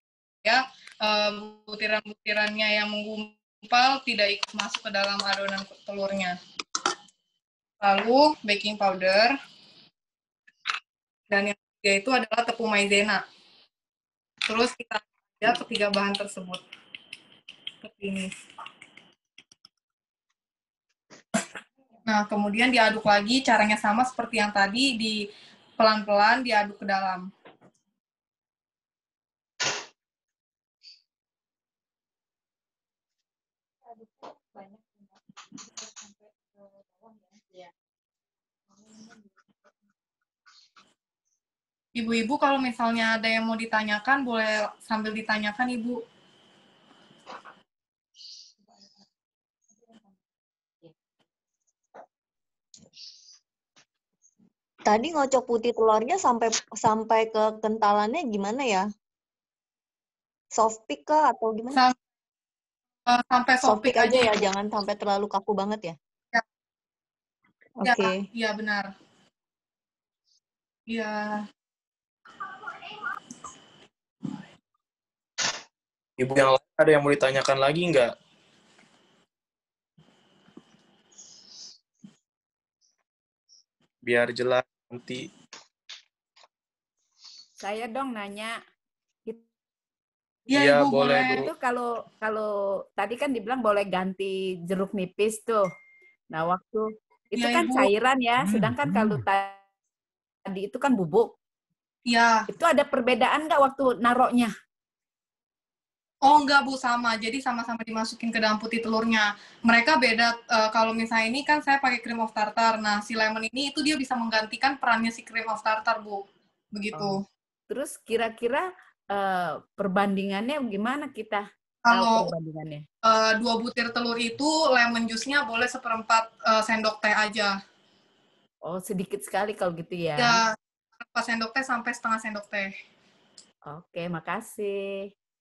eh, butiran-butirannya yang menggumpal tidak ikut masuk ke dalam adonan telurnya. Lalu baking powder dan yang ketiga itu adalah tepung maizena. Terus kita ada ketiga bahan tersebut seperti ini. Nah, kemudian diaduk lagi, caranya sama seperti yang tadi, di pelan-pelan diaduk ke dalam. Ibu-ibu kalau misalnya ada yang mau ditanyakan, boleh sambil ditanyakan, Ibu. Tadi ngocok putih telurnya sampai sampai ke kentalannya gimana ya? Soft pick kah atau gimana? Sam- eh, sampai Soft soft pick pick aja ya, jangan sampai terlalu kaku banget ya. Ya. Ya, Oke. Iya, benar. Iya. Ibu yang lain ada yang mau ditanyakan lagi nggak? Biar jelas nanti. Saya dong nanya. Iya, Iya, Ibu, boleh, boleh. Bu. Itu kalau kalau tadi kan dibilang boleh ganti jeruk nipis tuh. Nah, waktu itu Iya, kan Ibu. cairan ya, sedangkan kalau ta- tadi itu kan bubuk. Iya. Itu ada perbedaan nggak waktu naroknya? Oh, enggak, Bu, sama. Jadi sama-sama dimasukin ke dalam putih telurnya. Mereka beda, eh, kalau misalnya ini kan saya pakai cream of tartar. Nah, si lemon ini itu dia bisa menggantikan perannya si cream of tartar, Bu. Begitu. Terus kira-kira eh, perbandingannya gimana kita Kalau perbandingannya? eh, dua butir telur itu, lemon juice-nya boleh seperempat eh, sendok teh aja. Oh, sedikit sekali kalau gitu ya. Ya, seperempat sendok teh sampai setengah sendok teh. Oke, makasih.